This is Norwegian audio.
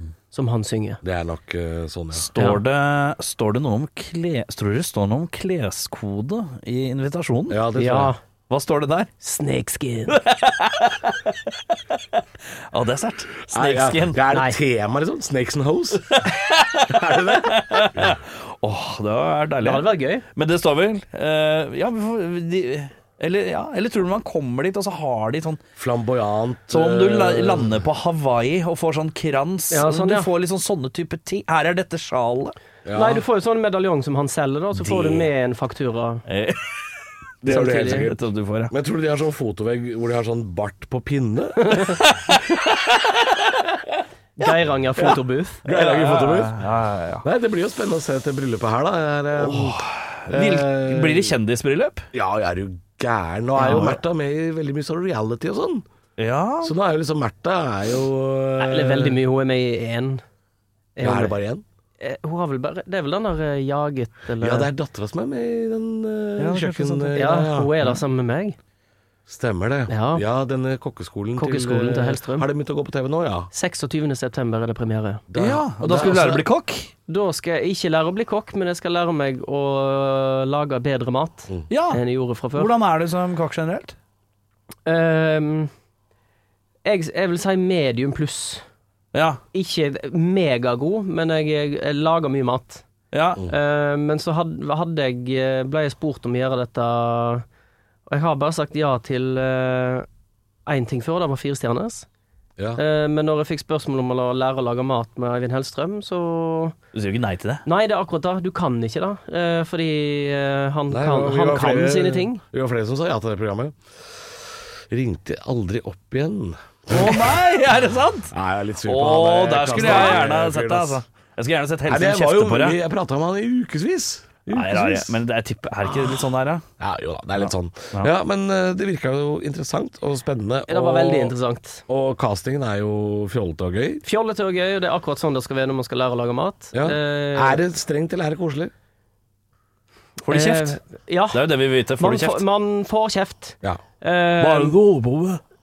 som han synger. Det er nok eh, sånn, ja. Står, det, står det noe om kle, Tror dere det står noe om kleskode i invitasjonen? Ja, det tror Ja. jeg. Hva står det der? Snakeskin. Å, det er sært. Nei, ja. Snakeskin. Det er Nei. et tema, liksom. Snakes and hoes. er det det? Åh, det er Det deilig. hadde vært gøy. Men det står vel eh, Ja, vi får- de, eller, ja, eller tror du man kommer dit, og så har de sånn Flamboyant. Som om du la eh, lander på Hawaii og får sånn krans. Ja, sånn, du ja. får liksom sånne type ting. Her er dette sjalet. Nei, du får jo sånn medaljong som han selger, da. Så får du med en faktura. Eh, Det gjør du helt samtidig. sikkert. Dette du får, ja. Men tror du de har sånn fotovegg hvor de har sånn bart på pinne? Geiranger fotobooth. Greier jeg ikke fotobooth? Ja, ja, ja. Nei, det blir jo spennende å se til bryllupet her, da. Jeg er, eh, Vil, blir det kjendisbryllup? Ja, jeg er jo gæren. Nå er jo Märtha med i veldig mye sånn reality og sånn. Ja. Så da er jo liksom Märtha er jo eh, Eller veldig mye. Hun er med i én. Er Ja, hun er det med? bare én? Eh, Hun har vel bare Det er vel den der eh, Jaget, eller Ja, det er dattera som er med i den uh, Ja, kanskje kjøkken... sånn. eh, Ja, ja. hun er der sammen med meg. Stemmer det. Ja, Ja. denne kokkeskolen, Kokkeskolen til eh, Hellstrøm. Har den begynt å gå på TV nå? Ja. 26. september er det premiere. Der. ja. Og da Der skal du lære også- å bli kokk? Da skal jeg ikke lære å bli kokk, men jeg skal lære meg å eh, lage bedre mat Ja. Ah. enn jeg gjorde fra før. Hvordan er du som kokk generelt? Ehm, jeg, jeg vil si medium pluss. Ja. Ikke megagod, men jeg, jeg, jeg lager mye mat. ja. Ehm, men så hadde, hadde jeg eh, ble jeg spurt om å gjøre dette Og jeg har bare sagt ja til eh, én ting før, det var fire stjerners. Ja. Eh, men når jeg fikk spørsmål om å la- lære å lage mat med Eivind Hellstrøm, så Du sier jo ikke nei til det. Nei, det er akkurat det. Du kan ikke det. eh, fordi eh, han Nei, kan, og vi han var kan flere- sine ting. Vi var flere som sa ja til det programmet. Ringte aldri opp igjen. Å nei, er det sant? Nei, jeg er litt sur Å, på han. eh, der skulle jeg gjerne ha sett deg, altså. Jeg skulle gjerne sett Nei, det Hellstrøm var kjefte jo, på deg. jeg prata med han i ukevis. I Nei, rar, jeg. ukevis. men det er, typ, er det ikke litt sånn der, da? Ja, jo da, det er litt sånn. Ja. Ja, men eh, det virka jo interessant og spennende. Det var veldig interessant. Og castingen er jo fjollete og gøy. Fjollete og gøy, og det er akkurat sånn det skal være når man skal lære å lage mat. Ja. Eh, Er det strengt, eller er det koselig? Får du kjeft? eh, ja. Det er jo det vi vil vite. Får Man, du får- kjeft? man får kjeft. Ja. Eh, gå over.